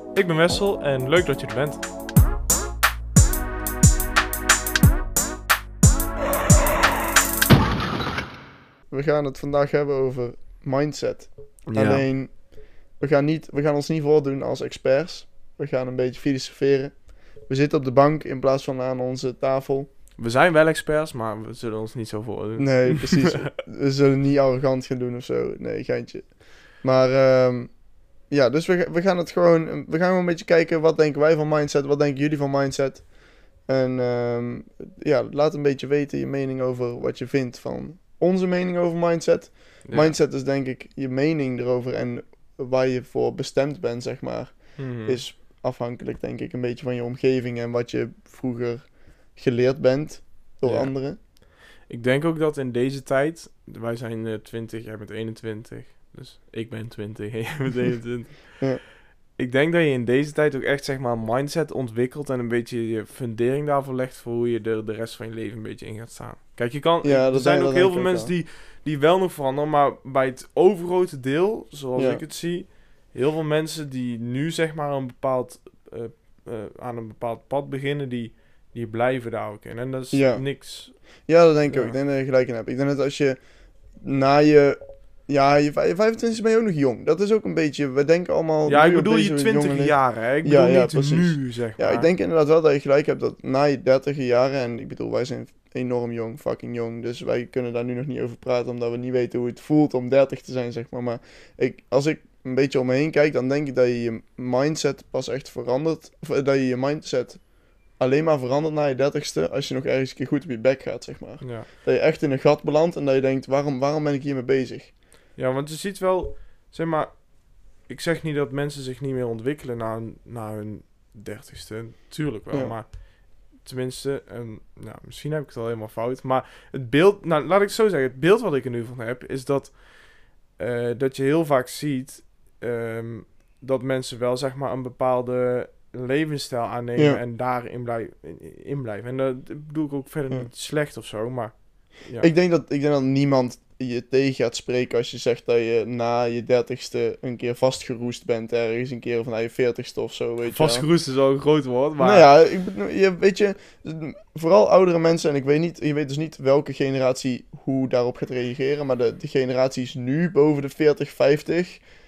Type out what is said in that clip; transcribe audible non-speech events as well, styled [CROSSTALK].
Ik ben Wessel en leuk dat je er bent. We gaan het vandaag hebben over mindset. Alleen, we gaan, niet, we gaan ons niet voordoen als experts. We gaan een beetje filosoferen. We zitten op de bank in plaats van aan onze tafel. We zijn wel experts, maar we zullen ons niet zo voordoen. Nee, precies. [LAUGHS] we zullen niet arrogant gaan doen of zo. Nee, geintje. Maar ehm, ja, dus we, we gaan het gewoon, we gaan gewoon een beetje kijken wat denken wij van mindset, wat denken jullie van mindset. En ehm, ja, laat een beetje weten je mening over wat je vindt van onze mening over mindset. Ja. Mindset is denk ik je mening erover en waar je voor bestemd bent, zeg maar, Mhm. is afhankelijk denk ik een beetje van je omgeving en wat je vroeger geleerd bent door Ja. anderen. Ik denk ook dat in deze tijd, wij zijn eh, 20, jij bent 21, dus ik ben 20 en jij bent 21. Ja. Ik denk dat je in deze tijd ook echt zeg maar een mindset ontwikkelt en een beetje je fundering daarvoor legt voor hoe je er de rest van je leven een beetje in gaat staan. Kijk, je kan, Ja, er zijn denk- ook heel veel mensen die, die wel nog veranderen, maar bij het overgrote deel, zoals Ja. ik het zie, heel veel mensen die nu zeg maar een bepaald, eh, eh, aan een bepaald pad beginnen, die, die blijven daar ook in. En dat is Ja. niks. Ja, dat denk ik ook. Ik denk dat je gelijk in hebt. Ik denk dat als je na je... Ja, je vij- 25 ben je ook nog jong. Dat is ook een beetje... We denken allemaal... Ja, ik bedoel je deze 20 jonge le- jaar, hè? Ik bedoel ja, niet precies. nu, zeg maar. Ja, ik denk inderdaad wel dat je gelijk hebt dat na je 30 jaren... En ik bedoel, wij zijn enorm jong, fucking jong. Dus wij kunnen daar nu nog niet over praten... Omdat we niet weten hoe het voelt om 30 te zijn, zeg maar. Maar ik, als ik een beetje om me heen kijk... Dan denk ik dat je je mindset pas echt verandert. Of eh, dat je je mindset alleen maar verandert na je 30ste... Als je nog ergens een keer goed op je bek gaat, zeg maar. Ja. Dat je echt in een gat belandt en dat je denkt, waarom, waarom ben ik hiermee bezig? Ja, want je ziet wel, zeg maar... Ik zeg niet dat mensen zich niet meer ontwikkelen na, hun- na hun dertigste. Tuurlijk wel, Ja. maar... Tenminste, en, nou, misschien heb ik het al helemaal fout. Maar het beeld, nou laat ik het zo zeggen. Het beeld wat ik er nu van heb, is dat, eh, dat je heel vaak ziet ehm, dat mensen wel zeg maar een bepaalde levensstijl aannemen Ja. en daarin blij, in, in blijven. En dat bedoel ik ook verder Ja. niet slecht of zo, maar ja. Ik, denk dat, ik denk dat niemand je tegen gaat spreken als je zegt dat je na je dertigste een keer vastgeroest bent ergens, een keer of na je veertigste of zo, weet je. Vastgeroest is wel een groot woord, maar... Nou ja, ik, je, weet je, vooral oudere mensen, en ik weet, niet, je weet dus niet welke generatie hoe daarop gaat reageren, maar de, de generaties nu boven de 40, 50,